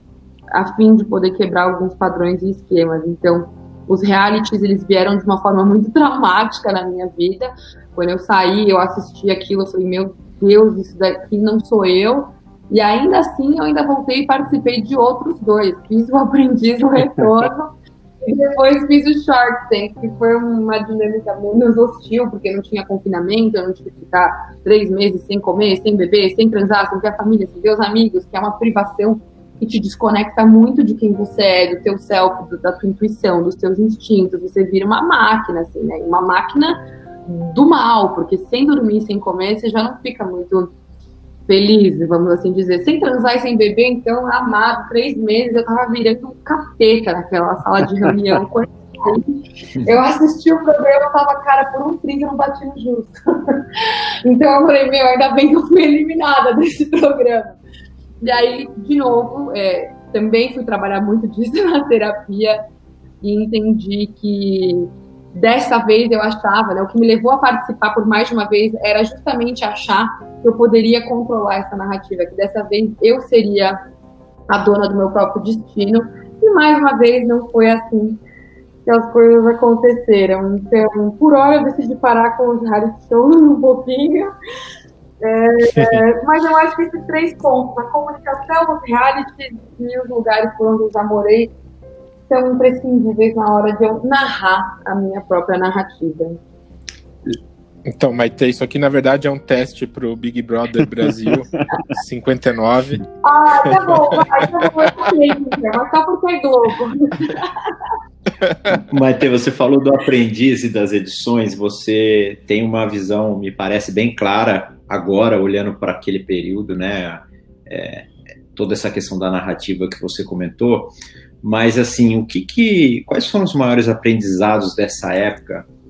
a fim de poder quebrar alguns padrões e esquemas. Então, os realities eles vieram de uma forma muito traumática na minha vida. Quando eu saí, eu assisti aquilo, eu falei, meu Deus, isso daqui não sou eu. E ainda assim, eu ainda voltei e participei de outros dois. Fiz o Aprendiz o Retorno e depois fiz o Shark Tank, que foi uma dinâmica menos hostil, porque não tinha confinamento, eu não tinha que ficar três meses sem comer, sem beber, sem transar, sem ter a família, sem ver os amigos, que é uma privação que te desconecta muito de quem você é, do teu self, do, da tua intuição, dos teus instintos. Você vira uma máquina, assim, né? Uma máquina do mal, porque sem dormir, sem comer, você já não fica muito feliz, vamos assim dizer. Sem transar e sem beber, então, amado, três meses, eu tava virando um capeta naquela sala de reunião. eu assisti o programa, eu tava, cara, por um trinco não bati no justo. então eu falei, meu, ainda bem que eu fui eliminada desse programa. E aí, de novo, é, também fui trabalhar muito disso na terapia e entendi que dessa vez eu achava, né, o que me levou a participar por mais de uma vez era justamente achar que eu poderia controlar essa narrativa, que dessa vez eu seria a dona do meu próprio destino. E mais uma vez não foi assim que as coisas aconteceram. Então, por hora eu decidi parar com os reality shows um pouquinho. É, mas eu acho que esses três pontos, a comunicação, os realities e os lugares por onde eu já morei, são imprescindíveis na hora de eu narrar a minha própria narrativa. Então, Maite, isso aqui na verdade é um teste pro Big Brother Brasil 59. Ah, tá bom, vai, tá bom, eu falei, mas só porque é Globo. Maite, você falou do aprendiz e das edições, você tem uma visão, me parece, bem clara agora, olhando para aquele período, né? É, toda essa questão da narrativa que você comentou, mas assim, o que, que quais foram os maiores aprendizados dessa época